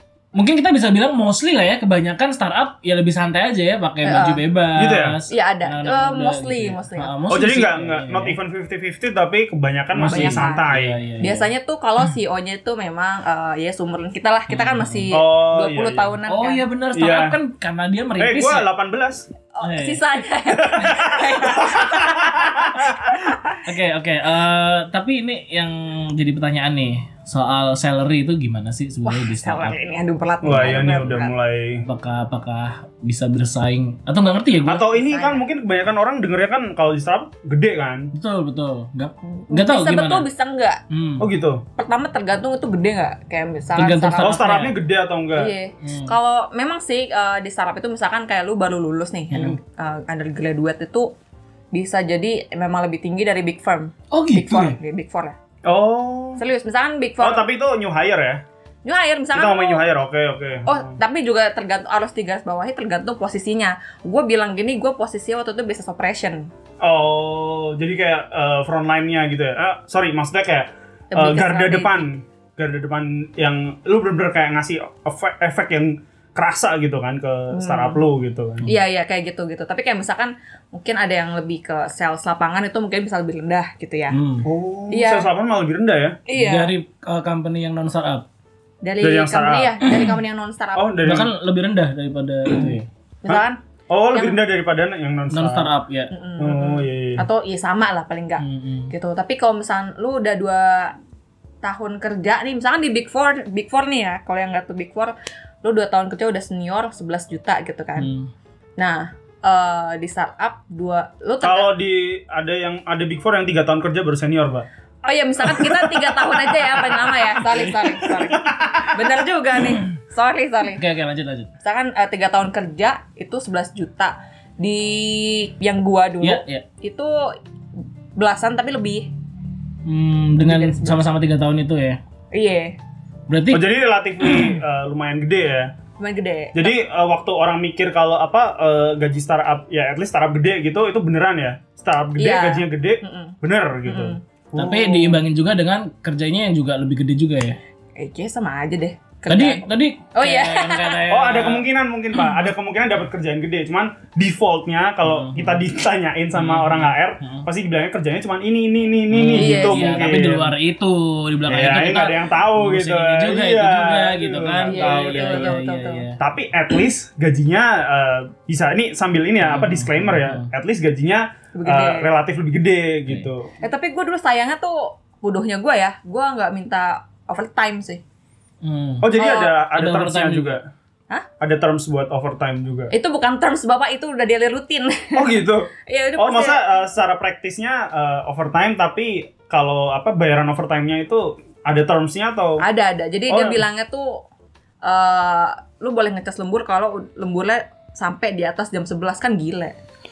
mungkin kita bisa bilang mostly lah ya kebanyakan startup ya lebih santai aja ya pakai Iya. baju bebas. Gitu ya? Iya ada. anak-anak Eh, muda mostly, gitu ya. mostly. Ah, Oh, jadi sih, nggak iya, nggak iya, not iya. even 50-50 tapi kebanyakan masih Kebanyakan. Iya, santai. iya, iya. Biasanya tuh kalau CEO-nya itu memang eh, ya sumur kita lah. Kita kan masih Oh, iya, 20 iya. tahunan Oh kan. Hmm. iya benar startup Iya. kan karena dia Eh, merintis. gua ya. 18. Oh, Iya, iya. sisanya. Oke oke. Eh, tapi ini yang jadi pertanyaan nih soal salary itu gimana sih sebenarnya di startup? Salary ini aduh berat. nih, Wah, aduh, iya ya nih berat, udah berat. mulai. Apakah apakah bisa bersaing atau nggak ngerti ya gue? Atau ini Santai. kan mungkin kebanyakan orang dengernya kan kalau di startup gede kan. Betul betul. Nggak nggak tahu bisa gimana. betul bisa enggak. Hmm. Oh gitu. Pertama tergantung itu gede enggak kayak misalnya Tergantung Oh, startup. startupnya gede atau enggak? Iya. Hmm. Kalau memang sih eh, di startup itu misalkan kayak lu baru lulus nih Hmm. under- eh, undergraduate itu bisa jadi memang lebih tinggi dari big firm. Oh Big gitu. four, ya? ya, big four ya. Oh. Serius, misalkan big Oh, four. tapi itu new hire ya. New hire misalkan. Kita ngomongin lu- new hire. Oke, oke. Oh, tapi juga tergantung harus tiga bawahi tergantung posisinya. Gue bilang gini, gue posisinya waktu itu business operation. Oh, jadi kayak eh, frontline-nya gitu ya. Eh, sorry, maksudnya kayak eh, Lebih ke garda strategi. depan. Garda depan yang lu bener-bener kayak ngasih efek, efek yang kerasa gitu kan ke startup lu gitu kan. Hmm. Iya iya kayak gitu gitu. Tapi kayak misalkan mungkin ada yang lebih ke sales lapangan itu mungkin bisa lebih rendah gitu ya. Hmm. Oh, Iya. sales lapangan malah lebih rendah ya. Iya. Dari uh, company yang non startup. Dari, dari yang company ya, startup. dari company yang non startup. Oh, dari Bahkan lebih rendah daripada itu ya. misalkan Oh, lebih yang- rendah daripada yang non non startup. startup ya. mm, Oh, iya iya. atau ya sama lah paling enggak Hmm, hmm. gitu. Tapi kalau misalkan lu udah dua tahun kerja nih, misalkan di Big Four, Big Four nih ya, kalau yang nggak tuh Big Four, lu dua tahun kerja udah senior 11 juta gitu kan. Hmm. Nah, eh, di startup dua, lu ter- Kalau di ada yang ada Big Four yang tiga tahun kerja baru senior, Pak. oh ya misalkan kita tiga tahun aja ya paling lama ya, sorry sorry sorry, bener juga nih, sorry sorry. Oke oke lanjut lanjut. Misalkan eh, tiga tahun kerja itu 11 juta di yang gua dulu Iya iya. itu belasan tapi lebih, Hmm, dengan Lebih dari sebelas. sama-sama tiga tahun itu ya. iya, Berarti Oh, jadi relatif lumayan gede ya. lumayan gede. Jadi eh, waktu orang mikir kalau apa eh, gaji startup ya at least startup gede gitu itu beneran ya. Startup gede Iya. Hmm. gajinya gede Mm-mm. bener gitu. Mm-mm. tapi Oh. diimbangin juga dengan kerjanya yang juga lebih gede juga ya. Eh, kayaknya sama aja deh. Tadi Kerjaan. tadi Oh, iya. kayak yang kayak- Oh ada kemungkinan mungkin pak, ada kemungkinan dapat kerjaan gede. Cuman defaultnya kalau Hmm. kita ditanyain sama Hmm. orang HR Hmm. pasti dibilangnya kerjanya cuman ini ini ini ini Hmm, gitu Iya, mungkin. tapi di luar itu, di belakang Iya, itu ini kita nggak ada yang tahu ngurusin gitu. Ini Iya, juga, itu juga gitu kan. nggak Iya, tahu dia. iya, iya, betul, betul, betul. Tapi at least gajinya eh, bisa ini sambil ini ya apa Hmm. disclaimer ya. Hmm. Iya. At least gajinya Lebih eh, gede. relatif lebih gede gitu. eh tapi gue dulu sayangnya tuh bodohnya gue ya, gue nggak minta overtime sih. Hmm. Oh jadi Oh, ada ada ada termsnya overtime juga. Hah? Ada terms buat overtime juga. Itu bukan terms bapak itu udah daily rutin. Oh gitu. ya udah Oh pasti- masa uh, secara praktisnya uh, overtime tapi kalau apa bayaran overtime-nya itu ada termsnya atau? Ada ada. Jadi Oh, dia iya. bilangnya tuh eh lu boleh ngecas lembur kalau u- lemburnya sampai di atas jam 11 kan gila.